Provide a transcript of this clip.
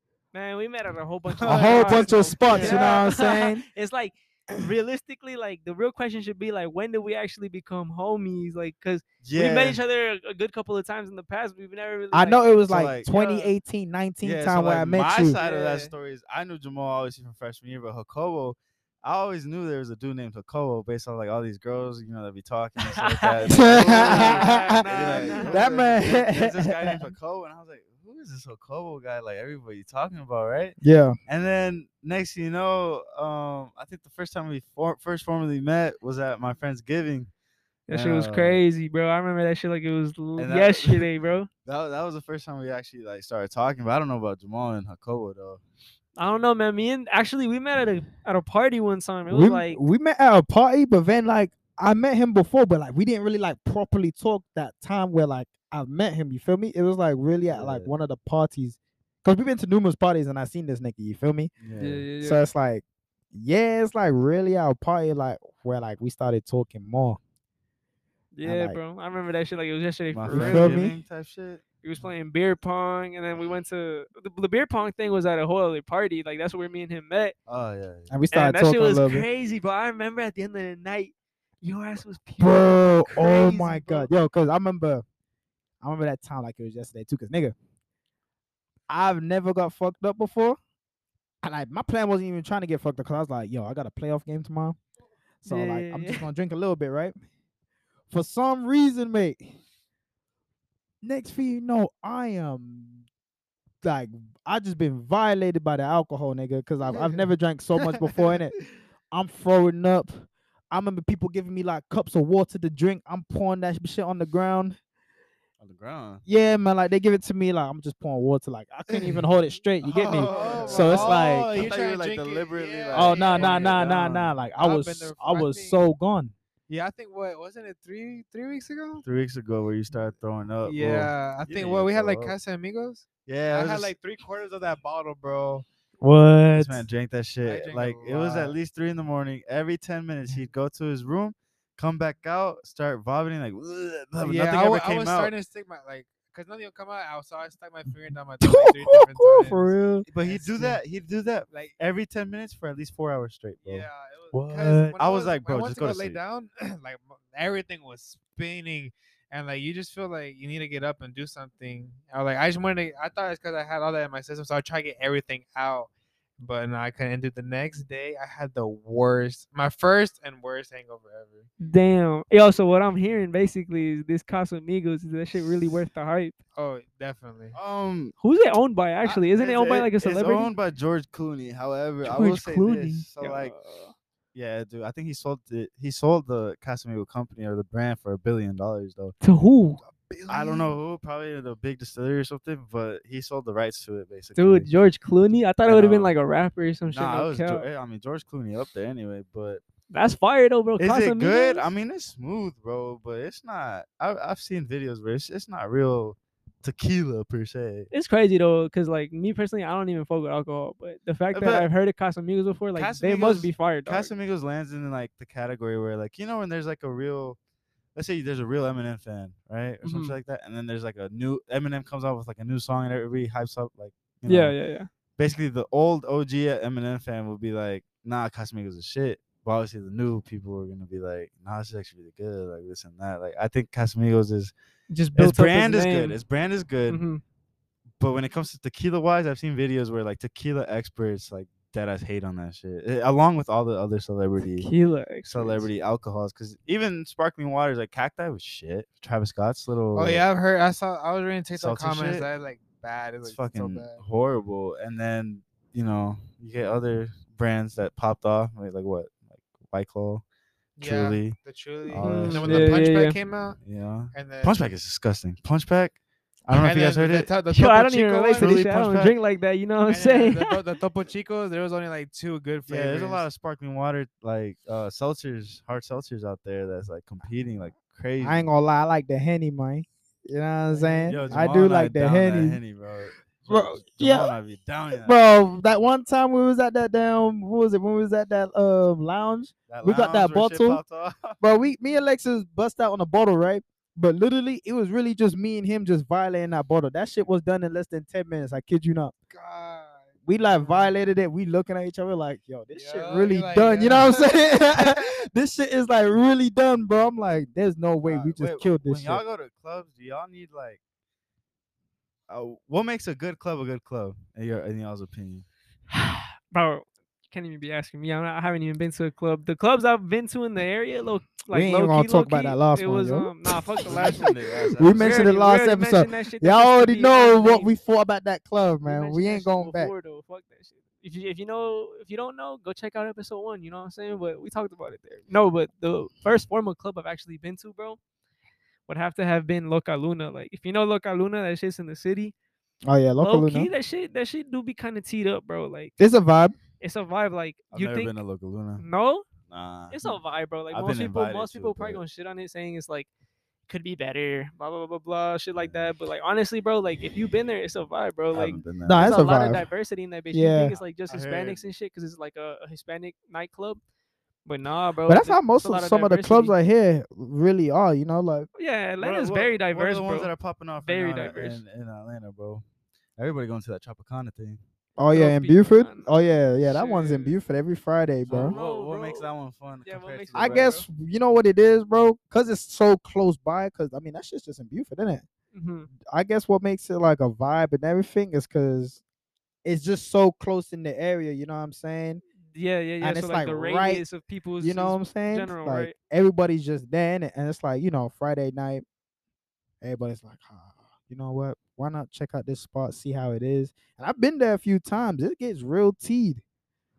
Man, we met at a whole bunch of a whole bars, bunch bro. of spots, you know what I'm saying? it's like realistically, like the real question should be like when did we actually become homies? Like cause Yeah. we met each other a- a good couple of times in the past, but we've never really I like, know it was so, like, like, yeah. 2018, 19 Yeah, so, time where like, I met my you. side of that Yeah. story is I knew Jamal obviously from freshman year, but Jacobo, I always knew there was a dude named Jacobo based on like all these girls, you know, that be talking and stuff like that. It's like, Nah, "Ooh," nah, you know, That like, man- "There- There's this guy named Jacobo, and I was like, who is this Jacobo guy? Like everybody talking about, right? Yeah. And then next thing you know, um, I think the first time we for- first formally met was at my friend's giving. that shit was uh, crazy, bro. I remember that shit like it was l- and that- yesterday, bro. That wa- that was the first time we actually like started talking. But I don't know about Jamal and Jacobo though. I don't know, man. Me and actually we met at a at a party one time. It was we, like we met at a party, but then like I met him before, but like we didn't really like properly talk that time where like I met him. You feel me? It was like really at like Yeah. one of the parties because we've been to numerous parties and I seen this nigga. You feel me? yeah, yeah, yeah. So it's like, yeah, it's like really at a party like where like we started talking more. yeah, like- bro. I remember that shit like it was yesterday My for You real. feel friend's me? giving type shit. we was playing beer pong, and then we went to the, the beer pong thing was at a whole other party. Like that's where me and him met, Oh yeah. yeah. And we and started that talking shit a was little bit. crazy. But I remember at the end of the night, your ass was pure. bro. oh crazy, my bro. god, yo, cause I remember, I remember that time like it was yesterday too. Cause nigga, I've never got fucked up before, and like my plan wasn't even trying to get fucked up. Cause I was like, yo, I got a playoff game tomorrow, so Yeah, like yeah, I'm yeah. just gonna drink a little bit, right? For some reason, mate. Next thing you know, I am like I just been violated by the alcohol, nigga. Cause I've I've never drank so much before in it. I'm throwing up. I remember people giving me like cups of water to drink. I'm pouring that shit on the ground. On the ground. Yeah, man, like they give it to me like I'm just pouring water. Like I couldn't even hold it straight. You get Oh, me? So it's like- I Oh, you're thought you trying were, to like, drink it. deliberately, Yeah, like, Oh yeah, nah, yeah, nah, yeah. nah, nah, down. nah. Like I I've was, been there I for- I was think- so gone. Yeah, I think what wasn't it three three weeks ago? Three weeks ago, where you started throwing up. bro. yeah, I you think didn't well we had throw like up. Casamigos. Yeah. it I was had just- like three quarters of that bottle, bro. What? This man drank that shit. drank a like it was at lot. least three in the morning. Every ten minutes, he'd go to his room, come back out, start vomiting. Like nothing yeah, I, ever wa- I came was out. starting to stick my like because nothing would come out. I was- so I stuck my finger down my throat like, three different times. For real? But he'd do Yes. that. He'd do that Like every ten minutes for at least four hours straight, bro. yeah, it What? was. 'cause when I was like, when bro, I went to just go go, to lay sleep. down. like m- everything was spinning, and like you just feel like you need to get up and do something. I was like, I just wanted. To, I thought it's because I had all that in my system, so I tried to get everything out. But no, I couldn't. And dude, the next day I had the worst, my first and worst hangover ever. Damn. Yo, so what I'm hearing basically is this Casamigos is that shit really worth the hype? Oh, definitely. Um, Who's it owned by? Actually, isn't it it's- owned by like a It's celebrity? owned by George Clooney. However, I George will say Clooney. this. So Yeah. like, yeah, dude, I think he sold it. He sold the Casamigo company or the brand for a billion dollars, though. To who? I don't know who, probably the big distillery or something, but he sold the rights to it basically. Dude, George Clooney. I thought it I would have been know. like a rapper or some shit. Nah, no I was. Geor- cap. I mean, George Clooney up there anyway, but That's fire though, bro. is it good? I Casamigos? mean, it's smooth, bro, but it's not. I, I've seen videos where it's, it's not real tequila per se. it's crazy though, cause like me personally, I don't even fuck with alcohol. But the fact that But I've heard of Casamigos before, like they must Casamigos- be fired. Casamigos lands in like the category where like you know when there's like a real, let's say there's a real Eminem fan, right, or Mhm. something like that, and then there's like a new Eminem comes out with like a new song and everybody hypes up like. You know, Yeah, yeah, yeah. basically the old OG Eminem fan will be like, nah, Casamigos is shit. But obviously the new people are gonna be like, nah, this is actually really good, like this and that. Like I think Casamigos is Just his built up brand his is name. good. His brand is good. Mhm. But when it comes to tequila wise, I've seen videos where like tequila experts like dead ass hate on that shit. eh, along with all the other celebrity Tequila experts. celebrity alcohols. Cause even sparkling waters like cacti was shit. Travis Scott's little Oh yeah, I've heard. I saw. I was reading TikTok Salsa comments. shit? That like bad. It it's was fucking so bad. horrible. And then you know you get other brands that popped off, like, like what, like White Claw, Yeah, Truly. the truly. all that and then when shit. the Yeah, punchback yeah, yeah. came out, Yeah, and then Punchback is disgusting. Punchback, I don't know if And you guys then heard the it. to- the Yo, I Topo don't even relate Chico to one- this really shit. I punch don't back. drink like that. You know what I'm and then saying? the, to- the Topo Chicos, there was only like two good Yeah, flavors. there's a lot of sparkling water like uh seltzers, hard seltzers out there that's like competing like crazy. I ain't gonna lie, I like the henny, man. You know what I'm saying? Yo, I Jamal do and like the down that henny. bro. Bro, Jamal yeah. and I be down that- Bro, that one time we was at that damn what was it? When we was at that um lounge, that we got that lounge where shit bottle. popped off. bro. We me and Lexus bust out on a bottle, right? But literally, it was really just me and him just violating that bottle. That shit was done in less than ten minutes. I kid you not. God. We like violated it. We looking at each other like, yo, this Yo, shit you're really like, done. You know what I'm yeah. saying? this shit is like really done, bro. I'm like, there's no way Uh, we just wait, killed this When y'all shit. go to clubs, do y'all need like uh, what makes a good club a good club in your in y'all's opinion? Bro, you can't even be asking me. I'm not, I haven't even been to a club. The clubs I've been to in the area, look, like ain't low even gonna key, talk low about that key, last it one, was, yo. Um, nah, fuck the The last last one. one they asked, We I was We like, mentioned already- it we last already episode. mentioned that shit. That Y'all shit should already be know out what late. we thought about that club, We man. mentioned We that ain't shit going back. before, though. Fuck that shit. If you if you know if you don't know, go check out episode one. You know what I'm saying? But we talked about it there. No, but the first formal club I've actually been to, bro, would have to have been Loca Luna. Like if you know Loca Luna, that shit's in the city. Oh yeah, local Low key, Luna. that shit that shit do be kind of teed up, bro. Like It's a vibe. it's a vibe. Like I've you never think been to Local Luna. no, Nah. it's a vibe, bro. Like I've most been people, invited most to it, people probably but- gonna shit on it, saying it's like could be better, blah blah blah blah blah, shit like that. But like honestly, bro, like if you've been there, it's a vibe, bro. I Like haven't been there. Nah, there's it's a, a lot of vibe. diversity in that bitch. You Yeah. think it's like just I Hispanics heard. and shit because it's like a, a Hispanic nightclub, but nah, bro. But that's th- how it's most a lot of some of the clubs diversity. right here really are. You know, like Yeah, What are- Atlanta's what- very what are the diverse, ones bro. that are popping off right Very now in- diverse. in, in Atlanta, bro. Everybody going to that Tropicana thing. oh Little yeah, in Peak Buford. Town. Oh yeah, yeah, that one's in Shit. Buford every Friday, So bro. don't know, what, what makes bro. that one fun? Yeah, what compared makes to it the I Right, rest? bro. guess you know what it is, bro, because it's so close by. Because I mean, that shit's just in Buford, isn't it? Mhm. I guess what makes it like a vibe and everything is because it's just so close in the area. You know what I'm saying? Yeah, yeah, yeah. And so it's, like, like, the right- radius of people's, you know what is- I'm saying? general, like right? everybody's just there, innit? and it's like you know Friday night, everybody's like, ah, you know what? Why not check out this spot, see how it is? And I've been there a few times. It gets real teed.